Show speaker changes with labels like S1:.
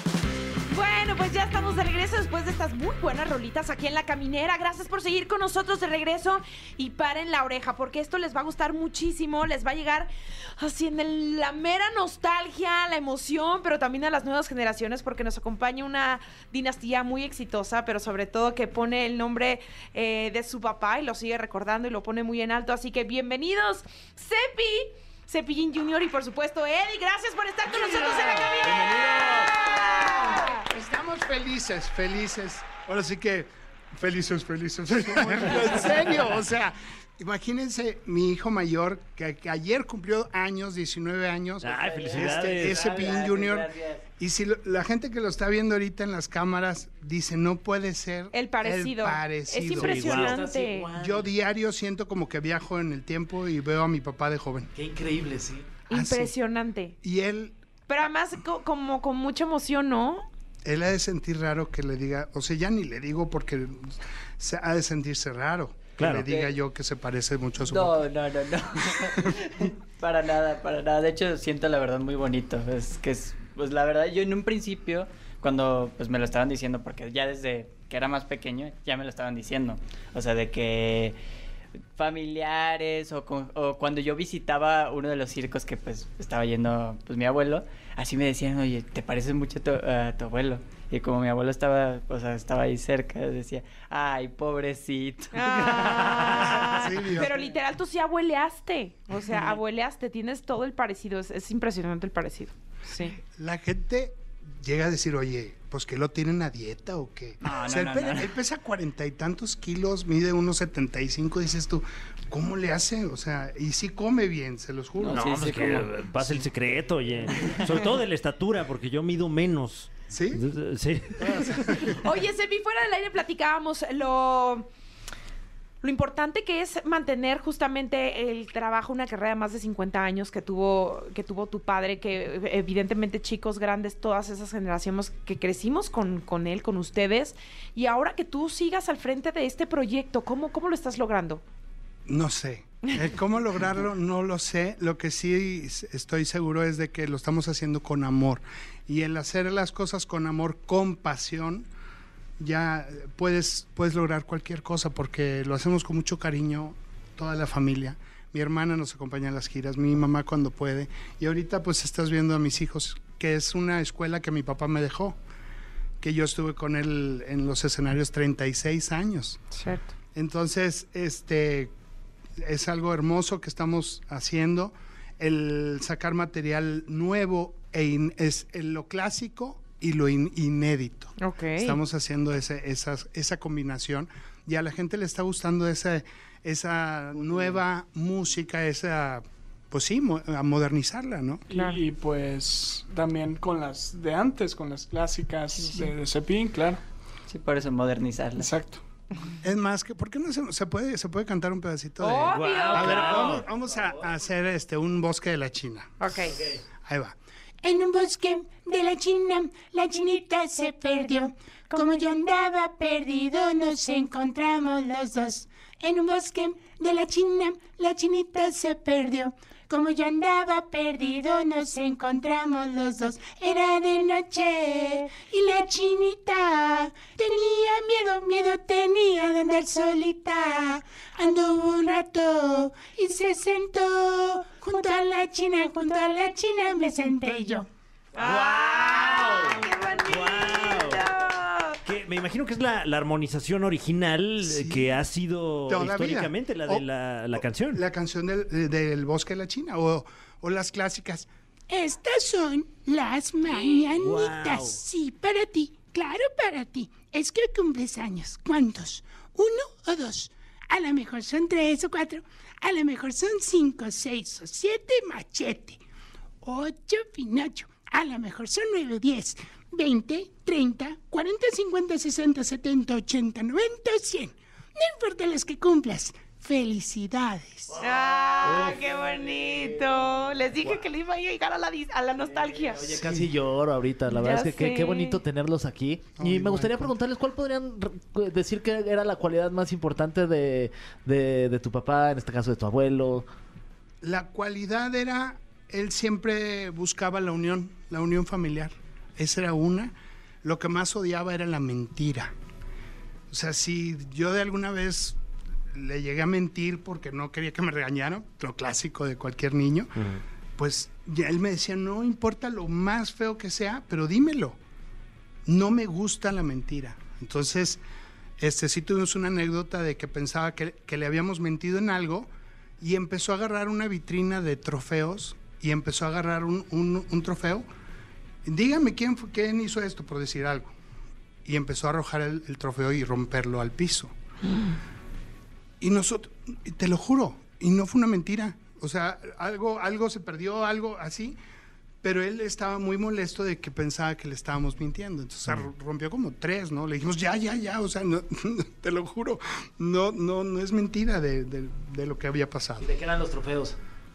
S1: Bueno, pues ya estamos de regreso después de estas muy buenas rolitas aquí en la caminera. Gracias por seguir con nosotros de regreso y paren la oreja porque esto les va a gustar muchísimo, les va a llegar así en el- la mera nostalgia, la emoción, pero también a las nuevas generaciones porque nos acompaña una dinastía muy exitosa, pero sobre todo que pone el nombre eh, de su papá y lo sigue recordando y lo pone muy en alto. Así que bienvenidos, Cepi, Cepillín Junior y por supuesto Eddie. Gracias por estar con nosotros en la caminera.
S2: Estamos felices, felices. Ahora sí que felices, felices. en serio, o sea, imagínense mi hijo mayor que, que ayer cumplió años, 19 años.
S3: Ay,
S2: Este,
S3: felicidades.
S2: ese Pin Junior. Y si lo- la gente que lo está viendo ahorita en las cámaras dice, no puede ser.
S1: El parecido.
S2: parecido".
S1: Es impresionante.
S2: Yo diario siento como que viajo en el tiempo y veo a mi papá de joven.
S4: Qué increíble, sí.
S2: Ah, sí.
S1: Impresionante.
S2: Y él
S1: Pero además, co- como con mucha emoción, ¿no?
S2: él ha de sentir raro que le diga, o sea, ya ni le digo porque se ha de sentirse raro
S3: Claro.
S2: que le diga yo que se parece mucho a su papá.
S4: No, no, no, no. para nada, para nada. De hecho, siento la verdad muy bonito. Es que es, pues la verdad, yo en un principio, cuando pues me lo estaban diciendo, porque ya desde que era más pequeño, ya me lo estaban diciendo. O sea, de que familiares o, con- o cuando yo visitaba uno de los circos que pues estaba yendo pues mi abuelo, así me decían, oye, te pareces mucho a tu, a tu abuelo. Y como mi abuelo estaba, o sea, estaba ahí cerca, decía, ay, pobrecito.
S1: Ah,
S2: Sí, Dios.
S1: pero literal, tú sí abueleaste. O sea, abueleaste. Tienes todo el parecido. Es, es impresionante el parecido. Sí.
S2: La gente llega a decir, oye, pues que lo tienen a dieta o qué.
S4: No,
S2: o sea,
S4: no,
S2: él,
S4: no,
S2: pe-
S4: no.
S2: él pesa cuarenta y tantos kilos, mide unos setenta y cinco, dices tú, ¿cómo le hace? O sea, y sí come bien, se los juro.
S4: No,
S3: No,
S4: Sí,
S3: pues
S4: sí,
S3: que
S4: como-
S3: pasa el secreto, oye. Sobre todo de la estatura, porque yo mido menos.
S2: ¿Sí?
S3: Sí.
S1: Oye, Semi, fuera del aire platicábamos lo. Lo importante que es mantener justamente el trabajo, una carrera de más de 50 años que tuvo, que tuvo tu padre, que evidentemente chicos grandes, todas esas generaciones que crecimos con, con él, con ustedes, y ahora que tú sigas al frente de este proyecto, ¿cómo, cómo lo estás logrando?
S2: No sé. Eh, ¿Cómo lograrlo? No lo sé. Lo que sí s- estoy seguro es de que lo estamos haciendo con amor. Y el hacer las cosas con amor, con pasión, ya eh, puedes, puedes lograr cualquier cosa porque lo hacemos con mucho cariño, toda la familia. Mi hermana nos acompaña a las giras, mi mamá cuando puede. Y ahorita pues estás viendo a mis hijos, que es una escuela que mi papá me dejó, que yo estuve con él en los escenarios 36 años.
S1: Cierto.
S2: Entonces, este es algo hermoso que estamos haciendo. El sacar material nuevo e in- es en lo clásico y lo in- inédito.
S1: Ok.
S2: Estamos haciendo ese- esas- esa combinación y a la gente le está gustando esa, esa nueva música, esa, pues sí, mo- a modernizarla, ¿no?
S5: Y, y, pues también con las de antes, con las clásicas de, de Cepín, claro.
S4: Sí, por eso modernizarla.
S5: Exacto.
S2: Es más que, ¿por qué no se, se puede, se puede cantar un pedacito de...
S1: Obvio.
S3: Guau,
S2: A ver,
S3: claro.
S2: vamos, vamos a, a hacer este, un bosque de la China.
S1: Ok.
S2: Ahí va.
S6: En un bosque de la China, la chinita se perdió. Como yo andaba perdido, nos encontramos los dos. En un bosque de la China, la chinita se perdió. Como yo andaba perdido, nos encontramos los dos. Era de noche y la chinita tenía miedo, miedo tenía de andar solita. Anduvo un rato y se sentó junto a la china, junto a la china me senté yo.
S1: ¡Ah! ¡Qué bonito!
S3: Que me imagino que es la, la armonización original
S2: Sí.
S3: que ha sido
S2: Todavía.
S3: históricamente la de
S2: O-
S3: la, la canción.
S2: Oh, La canción del, del Bosque de la China o, o las clásicas.
S6: Estas son las mañanitas.
S3: Guau.
S6: Sí, para ti. Claro, para ti. Es que cumples años. ¿Cuántos? ¿Uno o dos? A lo mejor son tres o cuatro. A lo mejor son cinco, seis o siete machete. Ocho, pinocho. A lo mejor son nueve, diez. Veinte, treinta, cuarenta, cincuenta, sesenta, setenta, ochenta, noventa, cien. No importa las que cumplas. Felicidades.
S1: ¡Ah, qué bonito! Les dije que le iba a llegar a la, dis- a la nostalgia.
S7: Oye, casi lloro ahorita,
S1: Ya
S7: la verdad es que qué, qué
S1: sé.
S7: bonito tenerlos aquí. y me gustaría preguntarles cuál podrían re- decir que era la cualidad más importante de, de- de tu papá, en este caso de tu abuelo.
S2: La cualidad era, él siempre buscaba la unión, la unión familiar. Esa era una. Lo que más odiaba era la mentira. O sea, si yo de alguna vez le llegué a mentir porque no quería que me regañaran, lo clásico de cualquier niño, pues ya él me decía, no importa lo más feo que sea, pero dímelo. No me gusta la mentira. Entonces, este, sí tuvimos una anécdota de que pensaba que, que le habíamos mentido en algo y empezó a agarrar una vitrina de trofeos y empezó a agarrar un, un- un trofeo. Dígame quién, fue- quién hizo esto, por decir algo. Y empezó a arrojar el, el trofeo y romperlo al piso. Y nosotros, te lo juro, y no fue una mentira. O sea, algo, algo se perdió, algo así. Pero él estaba muy molesto de que pensaba que le estábamos mintiendo. Entonces ar- rompió como tres, ¿no? Le dijimos, ya, ya, ya. O sea, no, te lo juro, no, no, no es mentira de, de- de lo que había pasado.
S7: ¿De qué eran los trofeos?